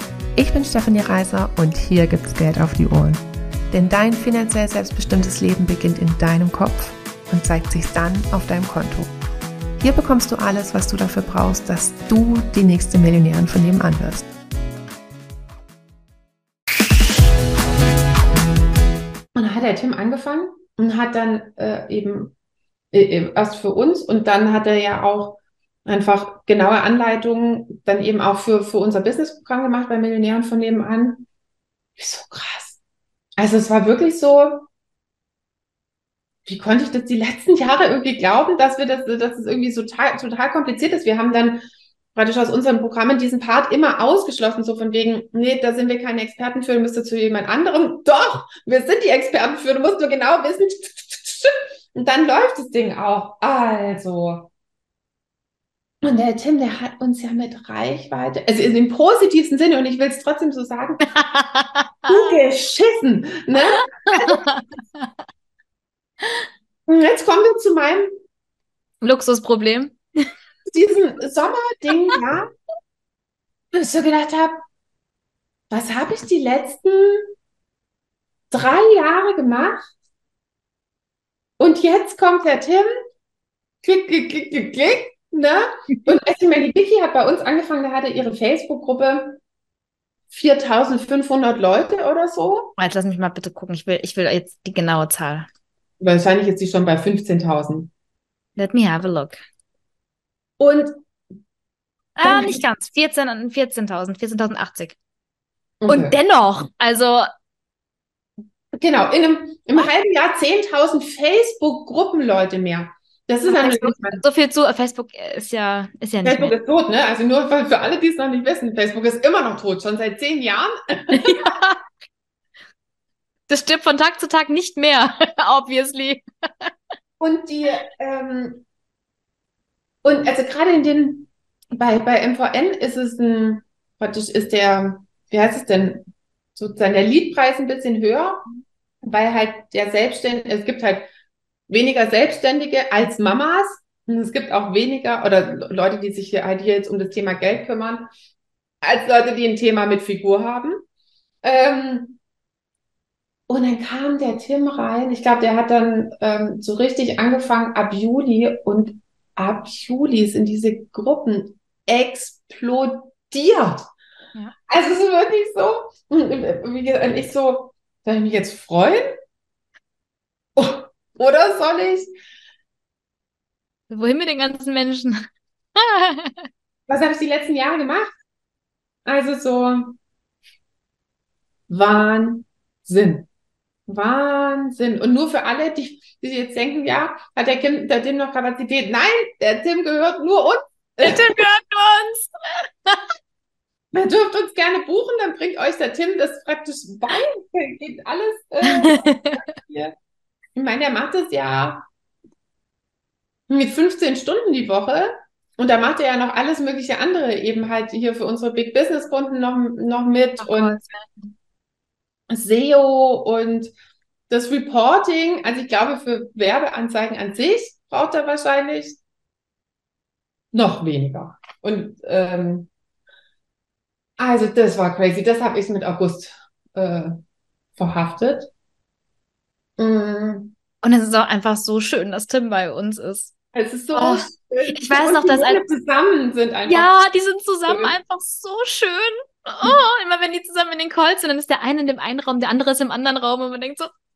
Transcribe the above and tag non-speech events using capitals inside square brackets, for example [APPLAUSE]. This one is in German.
Ich bin Stefanie Reiser und hier gibt's Geld auf die Ohren. Denn dein finanziell selbstbestimmtes Leben beginnt in deinem Kopf und zeigt sich dann auf deinem Konto. Hier bekommst du alles, was du dafür brauchst, dass du die nächste Millionärin von nebenan wirst. Und dann hat der Tim angefangen und hat dann äh, eben äh, äh, erst für uns und dann hat er ja auch einfach genaue Anleitungen dann eben auch für, für unser Businessprogramm gemacht bei Millionären von nebenan. So krass. Also es war wirklich so, wie konnte ich das die letzten Jahre irgendwie glauben, dass wir das, dass es irgendwie so total, total kompliziert ist. Wir haben dann praktisch aus unseren Programmen diesen Part immer ausgeschlossen, so von wegen, nee, da sind wir keine Experten für, du müsst zu jemand anderem. Doch, wir sind die Experten für, du musst nur genau wissen. Und dann läuft das Ding auch. Also, und der Tim, der hat uns ja mit Reichweite, also im positivsten Sinne, und ich will es trotzdem so sagen, [LAUGHS] geschissen. Ne? jetzt kommen wir zu meinem Luxusproblem. [LAUGHS] Diesen Sommerding, ja. wo ich so gedacht habe, was habe ich die letzten drei Jahre gemacht? Und jetzt kommt der Tim, klick, klick, klick, klick, klick, Ne? Und ich meine, die Vicky hat bei uns angefangen, da hatte ihre Facebook-Gruppe 4500 Leute oder so. Jetzt lass mich mal bitte gucken. Ich will, ich will jetzt die genaue Zahl. Wahrscheinlich ist sie schon bei 15.000. Let me have a look. Und ah, nicht ganz. 14.000, 14.000, 14.080. Okay. Und dennoch, also Genau, in einem, im halben Jahr 10.000 Facebook-Gruppenleute mehr. Das ist eine Facebook, so viel zu. Facebook ist ja, ist ja nicht Facebook ist tot, ne? Also nur für alle, die es noch nicht wissen, Facebook ist immer noch tot, schon seit zehn Jahren. [LAUGHS] ja. Das stirbt von Tag zu Tag nicht mehr, [LAUGHS] obviously. Und die, ähm, und also gerade in den, bei, bei MVN ist es ein, praktisch ist der, wie heißt es denn, sozusagen der Liedpreis ein bisschen höher, weil halt der Selbstständige, es gibt halt weniger Selbstständige als Mamas. Und es gibt auch weniger oder Leute, die sich hier, halt hier jetzt um das Thema Geld kümmern, als Leute, die ein Thema mit Figur haben. Ähm, und dann kam der Tim rein. Ich glaube, der hat dann ähm, so richtig angefangen ab Juli und ab Juli sind diese Gruppen explodiert. Ja. Also es ist wirklich so. Und ich so, soll ich mich jetzt freuen? [LAUGHS] Oder soll ich? Wohin mit den ganzen Menschen? [LAUGHS] Was habe ich die letzten Jahre gemacht? Also so Wahnsinn. Wahnsinn. Und nur für alle, die, die jetzt denken, ja, hat der, Kim, der Tim noch Kapazität? Nein, der Tim gehört nur uns. Der Tim gehört nur uns. [LAUGHS] Ihr dürft uns gerne buchen, dann bringt euch der Tim das praktisch bei. Geht alles. Äh, Ich meine, der macht das ja mit 15 Stunden die Woche. Und da macht er ja noch alles mögliche andere, eben halt hier für unsere Big Business Kunden noch, noch mit Ach, und SEO und das Reporting. Also ich glaube, für Werbeanzeigen an sich braucht er wahrscheinlich noch weniger. Und ähm, also das war crazy. Das habe ich mit August äh, verhaftet. Mm. Und es ist auch einfach so schön, dass Tim bei uns ist. Es ist so oh, schön. Ich weiß noch, dass alle zusammen sind einfach. Ja, die sind zusammen schön. einfach so schön. Oh, immer wenn die zusammen in den Calls sind, dann ist der eine in dem einen Raum, der andere ist im anderen Raum und man denkt so,